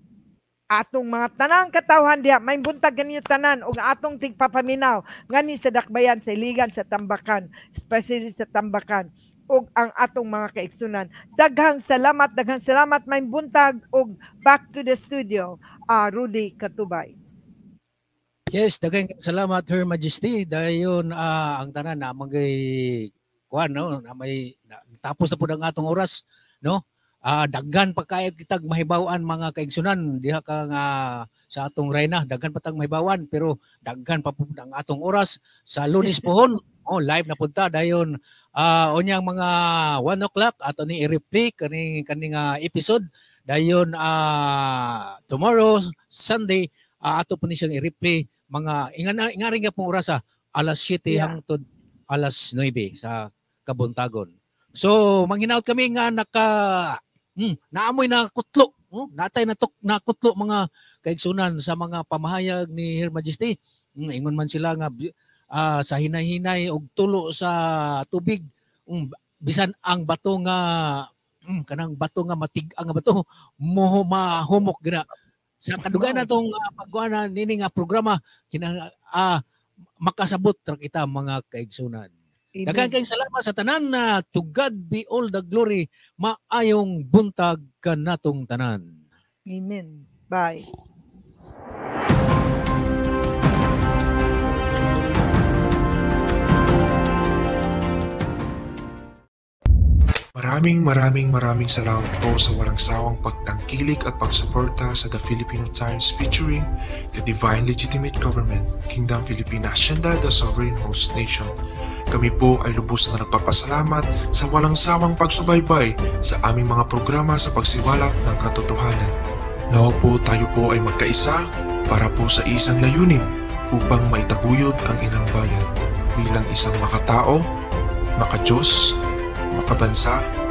atong mga tanang katawhan diha. May buntag ganinyo tanan ug atong tigpapaminaw ngani sa dakbayan sa iligan sa Tambakan especially sa Tambakan ug ang atong mga kaigsunan. Daghang salamat daghang salamat may buntag ug back to the studio uh, Rudy Katubay. Yes, daghang salamat Her Majesty. Dayon uh, ang tanan na magay kuan no? Na may na, tapos na pud ang atong oras no? Uh, daghan pa kay kitag mahibawan mga kaigsunan. Diha ka nga sa atong reyna daghan pa tag mahibawan pero daghan pa pud ang atong oras. Sa Lunes pohon oh live na punta dayon uh, unyang mga 1 o'clock ato ni i-replay kani kaning uh, episode dayon uh, tomorrow Sunday uh, ato po ni siyang i-replay mga ingan ingaring nga pong oras alas 7 yeah. hangtod alas 9 sa kabuntagon so manghinaut kami nga naka Hmm, naamoy na kutlo. Oh, natay na tok na kutlo mga kaigsunan sa mga pamahayag ni Her Majesty. Hmm, ingon man sila nga uh, sa hinay-hinay og tulo sa tubig. Um, bisan ang bato nga um, kanang bato nga matig ang bato mo mahumok gina sa kadugan natong uh, pagkuana nini nga programa kina uh, makasabot ra kita mga kaigsunan. Daghang kayong salamat sa tanan na to God be all the glory. Maayong buntag kanatong tanan. Amen. Bye. Maraming maraming maraming salamat po sa walang sawang pagtangkilik at pagsuporta sa The Filipino Times featuring the Divine Legitimate Government, Kingdom Philippine Hacienda, the Sovereign Host Nation. Kami po ay lubos na nagpapasalamat sa walang sawang pagsubaybay sa aming mga programa sa pagsiwalat ng katotohanan. Nawa po tayo po ay magkaisa para po sa isang layunin upang maitaguyod ang inang bayan bilang isang makatao, makajos, makabansa